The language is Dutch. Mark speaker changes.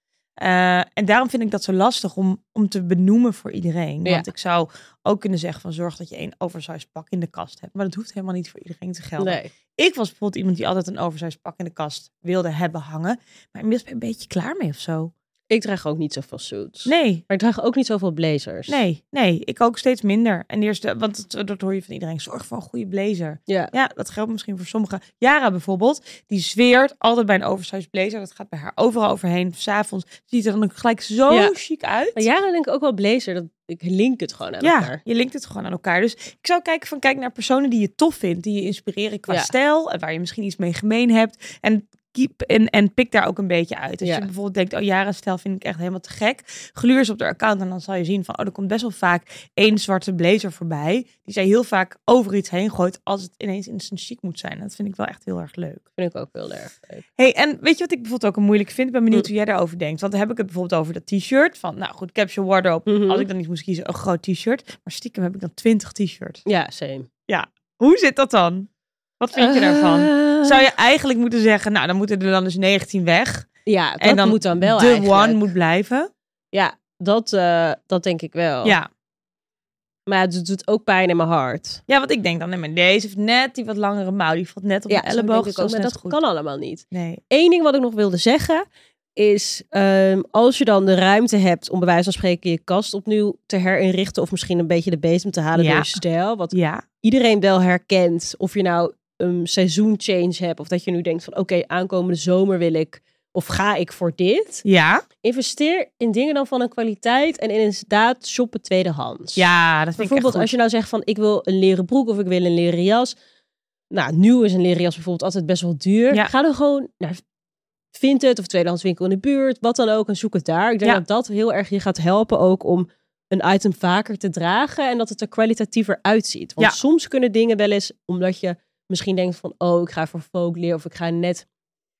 Speaker 1: Eh, en daarom vind ik dat zo lastig om, om te benoemen voor iedereen.
Speaker 2: Ja.
Speaker 1: Want ik zou ook kunnen zeggen van zorg dat je één oversized pak in de kast hebt. Maar dat hoeft helemaal niet voor iedereen te gelden.
Speaker 2: nee.
Speaker 1: Ik was bijvoorbeeld iemand die altijd een oversized pak in de kast wilde hebben hangen. Maar inmiddels ben ik een beetje klaar mee of zo.
Speaker 2: Ik draag ook niet zoveel suits.
Speaker 1: Nee,
Speaker 2: Maar ik draag ook niet zoveel blazers.
Speaker 1: nee, nee. Ik ook steeds minder. En eerst, de- want dat, dat hoor je van iedereen. Zorg voor een goede blazer.
Speaker 2: Ja.
Speaker 1: Ja, dat geldt misschien voor sommigen. Jara bijvoorbeeld, die zweert altijd bij een oversized blazer. Dat gaat bij haar overal overheen. S'avonds ziet er dan ook gelijk zo
Speaker 2: Ja.
Speaker 1: chic uit.
Speaker 2: Maar jaren denk ik ook wel blazer. Dat, ik link het gewoon aan
Speaker 1: ja,
Speaker 2: elkaar.
Speaker 1: je linkt het gewoon aan elkaar. Dus ik zou kijken van kijk naar personen die je tof vindt, die je inspireren qua
Speaker 2: Ja.
Speaker 1: stijl en waar je misschien iets mee gemeen hebt. En keep en, en pik daar ook een beetje uit. Als
Speaker 2: Ja.
Speaker 1: je bijvoorbeeld denkt, oh Jara stijl vind ik echt helemaal te gek. Gluur eens op haar account en dan zal je zien van, oh er komt best wel vaak één zwarte blazer voorbij. Die zij heel vaak over iets heen gooit als het ineens instant chic moet zijn. Dat vind ik wel echt heel erg leuk.
Speaker 2: Vind ik ook heel erg leuk.
Speaker 1: Hey, en weet je wat ik bijvoorbeeld ook een moeilijk vind? Ik ben
Speaker 2: Mm.
Speaker 1: benieuwd hoe jij daarover denkt. Want dan heb ik het bijvoorbeeld over dat t-shirt. Van, nou goed, capsule wardrobe.
Speaker 2: Mhm.
Speaker 1: Als ik dan niet moest kiezen, een groot t-shirt. Maar stiekem heb ik dan 20 t-shirts.
Speaker 2: Ja, same.
Speaker 1: Hoe zit dat dan? Wat vind je daarvan?
Speaker 2: Eh,
Speaker 1: Zou je eigenlijk moeten zeggen, nou dan moeten er dan dus 19 weg.
Speaker 2: Ja, dat
Speaker 1: en dan
Speaker 2: moet dan wel
Speaker 1: de
Speaker 2: eigenlijk.
Speaker 1: one moet blijven.
Speaker 2: Ja, dat, eh, dat denk ik wel.
Speaker 1: Ja.
Speaker 2: Maar het doet ook pijn in mijn hart.
Speaker 1: ja, want ik denk dan, nee, maar deze heeft net die wat langere mouw. Die valt net op
Speaker 2: ja, zo
Speaker 1: de elleboog.
Speaker 2: denk ik
Speaker 1: dus
Speaker 2: ook, maar
Speaker 1: is net
Speaker 2: dat
Speaker 1: goed.
Speaker 2: kan allemaal niet.
Speaker 1: Nee.
Speaker 2: Eén ding wat ik nog wilde zeggen is, ehm, als je dan de ruimte hebt om bij wijze van spreken je kast opnieuw te herinrichten of misschien een beetje de bezem te halen
Speaker 1: Ja.
Speaker 2: door je stijl, wat
Speaker 1: Ja.
Speaker 2: iedereen wel herkent, of je nou een seizoenchange hebt of dat je nu denkt van oké, aankomende zomer wil ik of ga ik voor dit.
Speaker 1: Ja.
Speaker 2: Investeer in dingen dan van een kwaliteit en inderdaad shoppen tweedehands.
Speaker 1: Ja, dat vind ik echt
Speaker 2: Bijvoorbeeld
Speaker 1: goed.
Speaker 2: als je nou zegt van ik wil een leren broek of ik wil een leren jas. Nou, nieuw is een leren jas bijvoorbeeld altijd best wel duur.
Speaker 1: Ja.
Speaker 2: Ga dan gewoon naar Vinted of tweedehands winkel in de buurt, wat dan ook en zoek het daar. Ik denk
Speaker 1: Ja.
Speaker 2: dat dat heel erg je gaat helpen ook om een item vaker te dragen en dat het er kwalitatiever uitziet. Want
Speaker 1: Ja.
Speaker 2: soms kunnen dingen wel eens omdat je misschien denkt van oh, ik ga voor folkleer of ik ga net